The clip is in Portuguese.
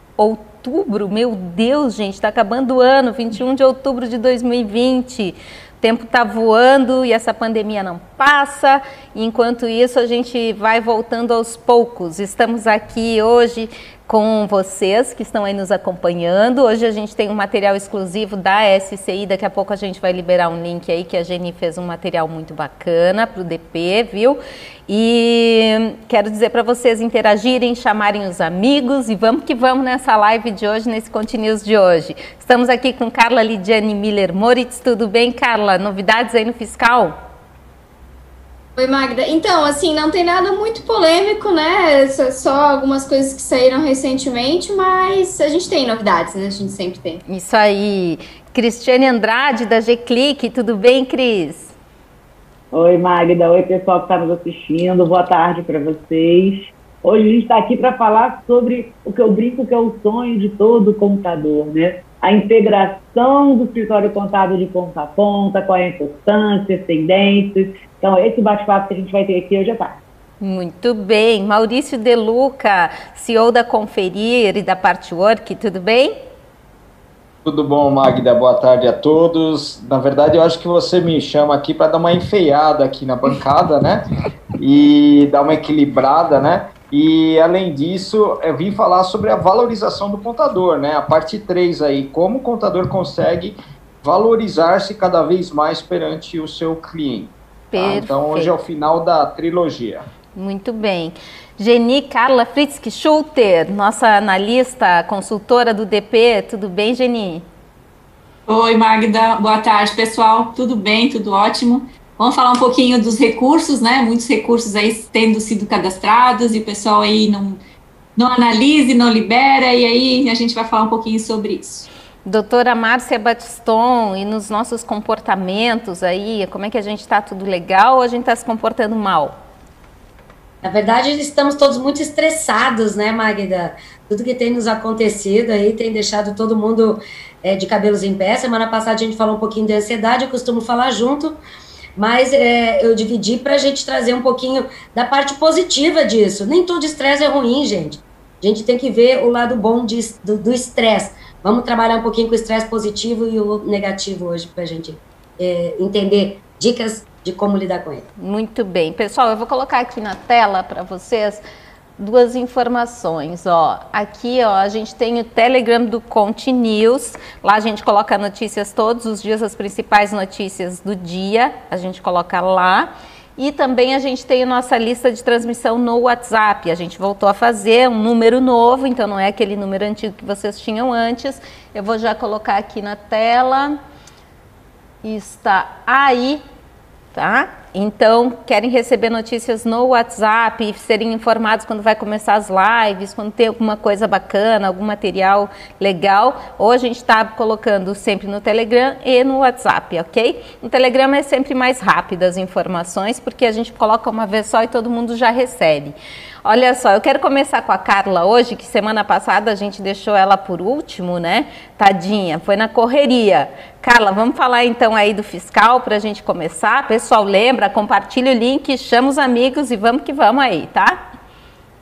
outubro. Meu Deus, gente, está acabando o ano, 21 de outubro de 2020. O tempo está voando e essa pandemia não passa. Enquanto isso, a gente vai voltando aos poucos. Estamos aqui hoje com vocês que estão aí nos acompanhando. Hoje a gente tem um material exclusivo da SCI, daqui a pouco a gente vai liberar um link aí que a Geni fez um material muito bacana para o DP, viu? E quero dizer para vocês interagirem, chamarem os amigos e vamos que vamos nessa live de hoje, nesse Continuous de hoje. Estamos aqui com Carla Lidiane Miller Moritz, tudo bem, Carla? Novidades aí no fiscal? Oi, Magda. Então, assim, não tem nada muito polêmico, né? Só algumas coisas que saíram recentemente, mas a gente tem novidades, né? A gente sempre tem. Isso aí. Cristiane Andrade, da G-Click, tudo bem, Cris? Oi, Magda. Oi, pessoal que está nos assistindo. Boa tarde para vocês. Hoje a gente está aqui para falar sobre o que eu brinco que é o sonho de todo computador, né? A integração do escritório contábil de ponta a ponta, qual é a importância, as tendências então, esse bate-papo que a gente vai ter aqui hoje à tarde. Muito bem. Maurício De Luca, CEO da Conferir e da Partwork, tudo bem? Tudo bom, Magda? Boa tarde a todos. Na verdade, eu acho que você me chama aqui para dar uma enfeiada aqui na bancada, né? E dar uma equilibrada, né? E além disso, eu vim falar sobre a valorização do contador, né? A parte 3 aí, como o contador consegue valorizar-se cada vez mais perante o seu cliente. Tá? Então hoje é o final da trilogia. Muito bem. Geni Carla Fritzky Schulter, nossa analista, consultora do DP. Tudo bem, Geni? Oi, Magda. Boa tarde, pessoal. Tudo bem? Tudo ótimo. Vamos falar um pouquinho dos recursos, né? Muitos recursos aí tendo sido cadastrados e o pessoal aí não, não analisa e não libera, e aí a gente vai falar um pouquinho sobre isso. Doutora Márcia Batiston, e nos nossos comportamentos aí, como é que a gente está tudo legal ou a gente está se comportando mal? Na verdade, estamos todos muito estressados, né, Magda? Tudo que tem nos acontecido aí tem deixado todo mundo é, de cabelos em pé. Semana passada a gente falou um pouquinho de ansiedade, eu costumo falar junto, mas é, eu dividi para a gente trazer um pouquinho da parte positiva disso. Nem todo estresse é ruim, gente. A gente tem que ver o lado bom de, do estresse Vamos trabalhar um pouquinho com o estresse positivo e o negativo hoje para a gente é, entender dicas de como lidar com ele. Muito bem. Pessoal, eu vou colocar aqui na tela para vocês duas informações, ó. Aqui, ó, a gente tem o Telegram do Conte News. Lá a gente coloca notícias todos os dias, as principais notícias do dia. A gente coloca lá. E também a gente tem a nossa lista de transmissão no WhatsApp. A gente voltou a fazer um número novo, então não é aquele número antigo que vocês tinham antes. Eu vou já colocar aqui na tela. Está aí, tá? Então, querem receber notícias no WhatsApp, serem informados quando vai começar as lives, quando tem alguma coisa bacana, algum material legal, ou a gente está colocando sempre no Telegram e no WhatsApp, ok? No Telegram é sempre mais rápido as informações, porque a gente coloca uma vez só e todo mundo já recebe. Olha só, eu quero começar com a Carla hoje, que semana passada a gente deixou ela por último, né? Tadinha, foi na correria. Carla, vamos falar então aí do fiscal para a gente começar. Pessoal, lembra, compartilha o link, chama os amigos e vamos que vamos aí, tá?